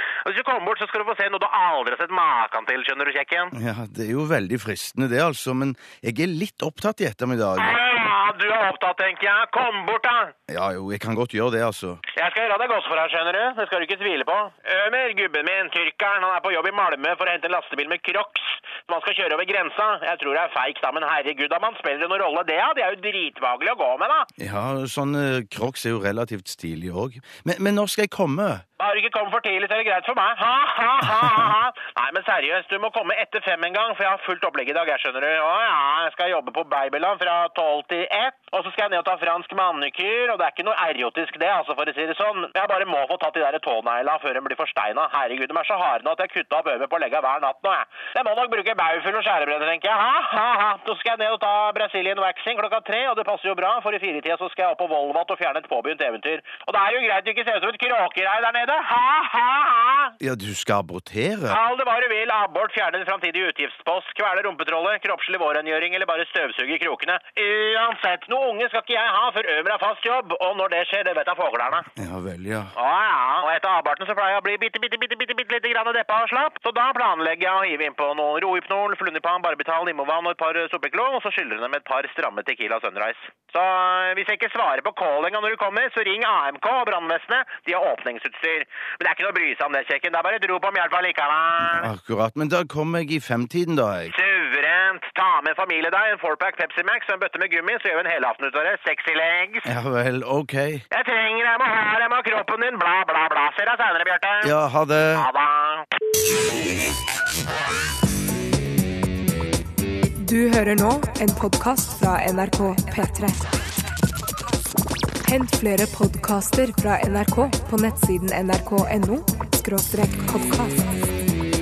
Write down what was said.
Hvis du kommer bort, så skal du få se noe du aldri har sett maken til, skjønner du, kjekken. Ja, Det er jo veldig fristende, det, altså. Men jeg er litt opptatt i ettermiddag. Ja, ja, du er opptatt, tenker jeg. Kom bort, da. Ja jo, jeg kan godt gjøre det, altså. Jeg skal gjøre deg godt for deg, skjønner du. Det skal du ikke tvile på. Ømer, gubben min, tyrkeren, han er på jobb i Malmö for å hente en lastebil med Crocs som han skal kjøre over grensa. Jeg tror det er feigt, da, men herregud, da man spiller det noen rolle, det, ja. Det er jo dritvagelig å gå med, da. Ja, sånn eh, crocs er jo relativt stilig òg. Men, men når skal jeg komme? Da har du ikke kommet for tidlig, så er det greit for meg. Ha, ha, ha, ha, ha. Nei, men seriøst, du må komme etter fem en gang, for jeg har fullt opplegg i dag, jeg skjønner du. Å ja, jeg skal jobbe på Babyland fra tolv til ett, og så skal jeg ned og ta fransk manikyr, og det er ikke noe erotisk det, altså, for å si det sånn. Jeg bare må få tatt de der tånegla før de blir forsteina. Herregud, de er så harde nå at jeg kutta opp øret på legga hver natt nå, jeg. Jeg må nok bruke baufugl og skjærebrenner, tenker jeg. Ha, ha, ha. Så skal jeg ned og ta Brazilian waxing klokka tre, og det passer jo bra, for i firetida så skal jeg opp på Volvat og fjerne et påbegynt eventyr. Og det er jo greit du ikke ser ut som et kråkereir der nede. Ha, ha, ha. Ja, du skal abortere? Kall det hva du vil. Abort, fjerne en framtidig utgiftspost, kvele rumpetrollet, kroppslig vårrengjøring eller bare støvsuge krokene. Uansett, noe unge skal ikke jeg ha før Ømer har fast jobb, og når det skjer, det vet da foglerne. Ja vel, ja. Å ja, og etter aborten så pleier jeg å bli bitte, bitte, bitte, bitte, bitte lite grann deppa og slapp. Så da planlegger jeg å hive innpå noe rohypnol, flunipan, barbital, limovan og et par eh, soppeklo, og så skyller de med et par stramme tequila sunrise. Så eh, hvis jeg ikke svarer på callinga når du kommer, så ring AMK og brannvesenet. De har åpningsutstyr. Men det er ikke noe å bry seg om det, kjekken. Det er bare et rop om hjelp allikevel. Akkurat. Men da kommer jeg i femtiden, da. jeg. Suverent. Ta med familie deg, en fourpack Pepsi Max og en bøtte med gummi, så gjør vi en helaften ut av det. Sexy legs. Ja vel, ok. Jeg trenger deg, jeg må ha deg, jeg må ha kroppen din, bla, bla, bla. Ser deg seinere, Bjarte. Ja, ha det. Ha det. Du hører nå en podkast fra NRK P3. Hent flere podkaster fra NRK på nettsiden nrk.no podkast.